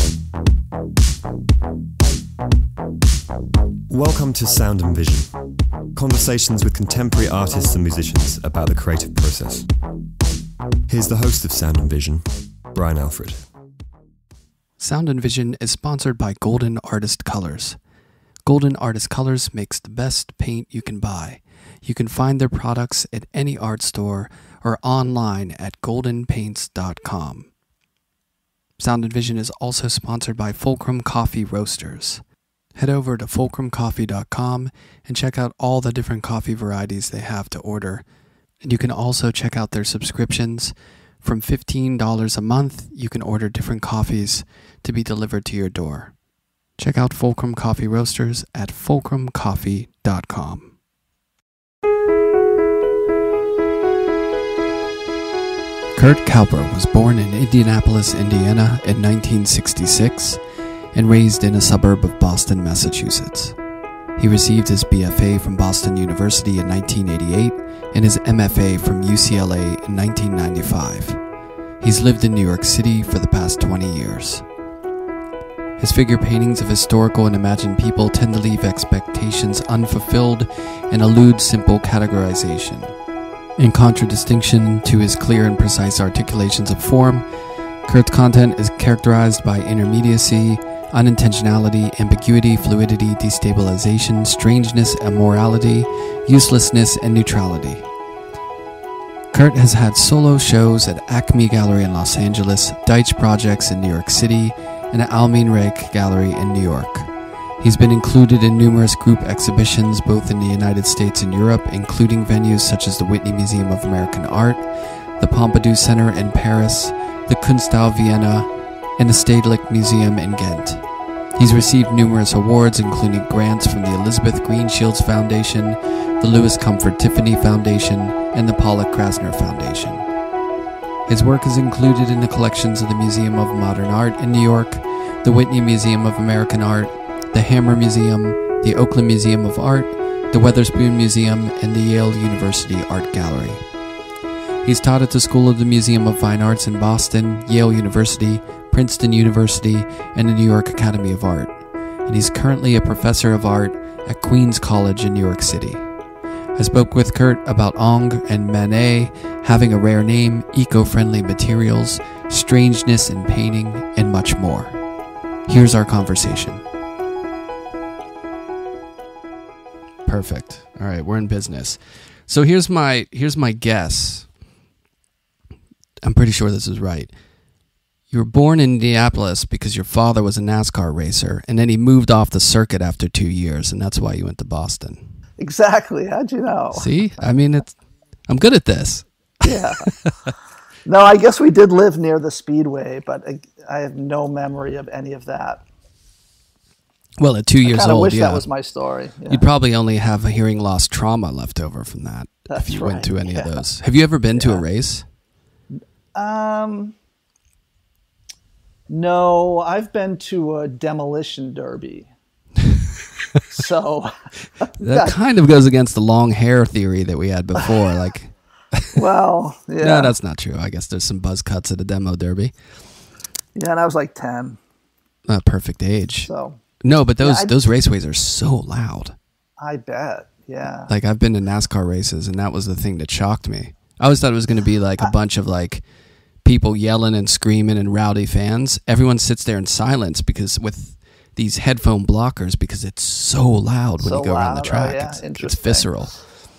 Welcome to Sound and Vision conversations with contemporary artists and musicians about the creative process. Here's the host of Sound and Vision, Brian Alfred. Sound and Vision is sponsored by Golden Artist Colors. Golden Artist Colors makes the best paint you can buy. You can find their products at any art store or online at goldenpaints.com. Sound and Vision is also sponsored by Fulcrum Coffee Roasters. Head over to fulcrumcoffee.com and check out all the different coffee varieties they have to order. And you can also check out their subscriptions. From $15 a month, you can order different coffees to be delivered to your door. Check out Fulcrum Coffee Roasters at fulcrumcoffee.com. Kurt Kauper was born in Indianapolis, Indiana in 1966 and raised in a suburb of Boston, Massachusetts. He received his BFA from Boston University in 1988 and his MFA from UCLA in 1995. He's lived in New York City for the past 20 years. His figure paintings of historical and imagined people tend to leave expectations unfulfilled and elude simple categorization. In contradistinction to his clear and precise articulations of form, Kurt's content is characterized by intermediacy, unintentionality, ambiguity, fluidity, destabilization, strangeness, immorality, uselessness, and neutrality. Kurt has had solo shows at Acme Gallery in Los Angeles, Deitch Projects in New York City, and at Almin Gallery in New York. He's been included in numerous group exhibitions both in the United States and Europe, including venues such as the Whitney Museum of American Art, the Pompidou Center in Paris, the Kunsthaus Vienna, and the Stedelijk Museum in Ghent. He's received numerous awards, including grants from the Elizabeth Greenshields Foundation, the Louis Comfort Tiffany Foundation, and the Pollock Krasner Foundation. His work is included in the collections of the Museum of Modern Art in New York, the Whitney Museum of American Art, the Hammer Museum, the Oakland Museum of Art, the Weatherspoon Museum, and the Yale University Art Gallery. He's taught at the School of the Museum of Fine Arts in Boston, Yale University, Princeton University, and the New York Academy of Art. And he's currently a professor of art at Queens College in New York City. I spoke with Kurt about Ingres and Manet having a rare name, eco friendly materials, strangeness in painting, and much more. Here's our conversation. Perfect. All right, we're in business. So here's my here's my guess I'm pretty sure this is right. You were born in Indianapolis because your father was a NASCAR racer, and then he moved off the circuit after two years, and that's why you went to Boston. Exactly. How'd you know? See, I mean, it's I'm good at this. Yeah. no, I guess we did live near the speedway, but I, I have no memory of any of that. Well, at two years I old, wish yeah, that was my story. Yeah. you'd probably only have a hearing loss trauma left over from that That's if you right, went to any of those. Have you ever been to a race? Um, no, I've been to a demolition derby. so, That kind of goes against the long hair theory that we had before. Like, well, yeah, no, that's not true. I guess there's some buzz cuts at a demo derby. yeah, and I was like ten. A perfect age. So No, but those I- those raceways are so loud. I bet, yeah. Like I've been to NASCAR races, and that was the thing that shocked me. I always thought it was going to be like a bunch of like people yelling and screaming and rowdy fans. Everyone sits there in silence because with these headphone blockers because it's so loud when So you go around the loud. Oh, track. yeah. It's, it's visceral.